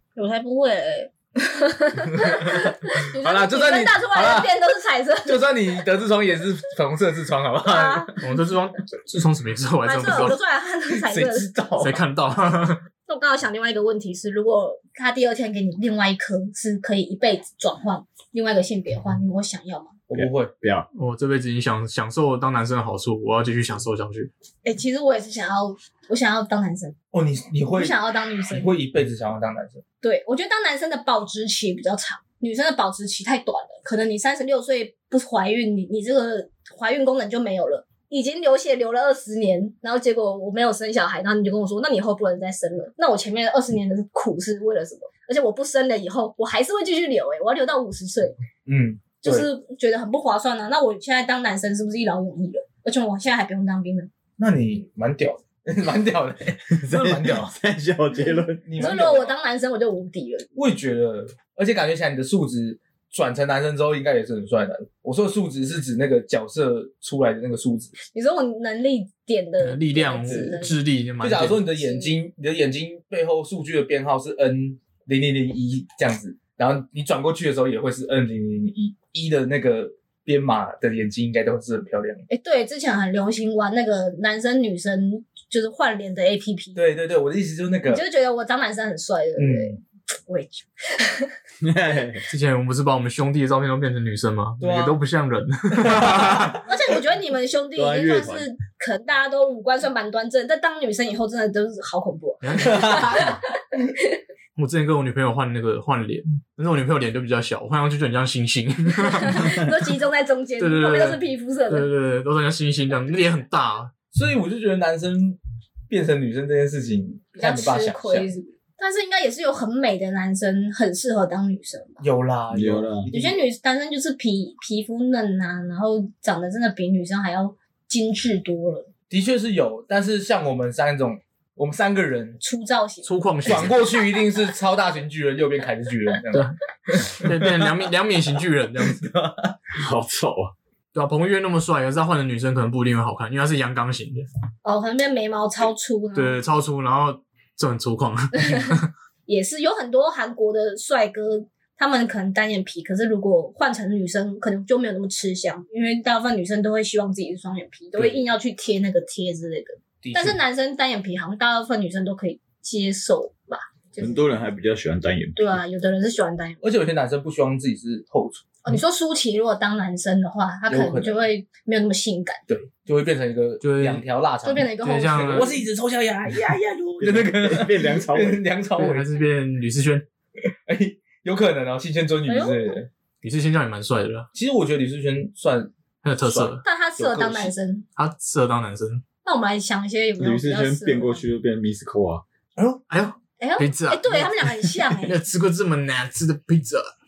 我才不会、女生好啦就算你女生大出好来啦的便都是彩色的 就算你得痔疮，也是粉红色痔疮，好不 好？啊， 我们这痔疮痔疮什么意思？我还反真不正知我道，流出来的汗都是彩 色谁的。知道啊？ 谁看得到？那我刚好想另外一个问题是，如果他第二天给你另外一颗是可以一辈子转换另外一个性别的话，你们会想要吗？我不会，不要， 我这辈子已经享享受当男生的好处，我要继续享受下去。哎、其实我也是想要，我想要当男生，哦，你你我会不想要当女生你。会一辈子想要当男生？对，我觉得当男生的保质期比较长，女生的保质期太短了。可能你三十六岁不怀孕，你你这个怀孕功能就没有了。已经流血流了二十年，然后结果我没有生小孩，然后你就跟我说，那你以后不能再生了。那我前面二十年的苦是为了什么？而且我不生了以后，我还是会继续流、欸，我要流到五十岁，嗯，就是觉得很不划算啊。那我现在当男生是不是一劳永逸了？而且我现在还不用当兵呢。那你蛮屌的， 蛮屌的，真的蛮屌。 三小结论，你你蛮说如屌果的我当男生，我就无敌了。我也觉得，而且感觉起来你的数值转成男生之后，应该也是很帅的男生。我说的数值是指那个角色出来的那个数值，你说我能力点的啊力量、啊值能智力，就蛮假如说点你的眼睛，你的眼睛背后数据的编号是 N 零零零一这样子，然后你转过去的时候也会是 N 零零零一一的那个编码的眼睛，应该都是很漂亮的。哎、对，之前很流行玩那个男生女生就是换脸的 A P P，对对对，我的意思就是那个你，就觉得我当男生很帅，对不对？嗯，我也觉得之前我们不是把我们兄弟的照片都变成女生吗？对啊每个都不像 人。而且我觉得你们兄弟已啊都在经乐算是可能大家都五官算蛮端正，但当女生以后真的都是好恐怖哦、我之前跟我女朋友换那个换脸，但是我女朋友脸就比较小，我换上去就很像猩猩。啊都集中在中间， 对对对旁边都是皮肤色对对的。对，都是像猩猩这样，脸很大。啊所以我就觉得男生变成女生这件事情，比较看没办法吃想亏象。是不是？但是应该也是有很美的男生很适合当女生吧？有啦，有啦啦，一定有些女男生就是皮皮肤嫩啊，然后长得真的比女生还要精致多了。的确是有，但是像我们三种我们三个 人粗造型，粗犷型，转过去一定是超大型巨人，右边凯是巨人这样。变变成两面两面型巨人这样子， 好丑啊！对啊，彭于晏那么帅，可是他换成女生可能不一定会好看，因为他是阳刚型的，哦，可能变眉毛超粗，啊对，对，超粗，然后就很粗犷， 也是有很多韩国的帅哥，他们可能单眼皮，可是如果换成女生，可能就没有那么吃香，因为大部分女生都会希望自己是双眼皮，都会硬要去贴那个贴之类的。的确但是男生单眼皮好像大部分女生都可以接受吧？就是很多人还比较喜欢单眼皮。对啊，有的人是喜欢单眼皮。而且有些男生不希望自己是后厨，哦，你说舒淇如果当男生的话，他可有可能能就会没有那么性感，对，就会嗯变成一个就会两条腊肠，就变成一个后对像腿。我是一直抽象哎呀呀呀噜的那个 变梁朝伟梁朝对，伟还是变吕思轩，哎，有可能哦，新鲜追女之类哎的。吕思轩叫也蛮帅的啦，其实我觉得李世轩算很有特色帅，但他适合当男生。他适合当男生。那我们来想一些有没有吕比世较适轩合变过。去就变 Miss Co 啊，哎呦，哎呦，鼻子啊哎，对他们两个很像哎没 有吃过这么难吃的披萨，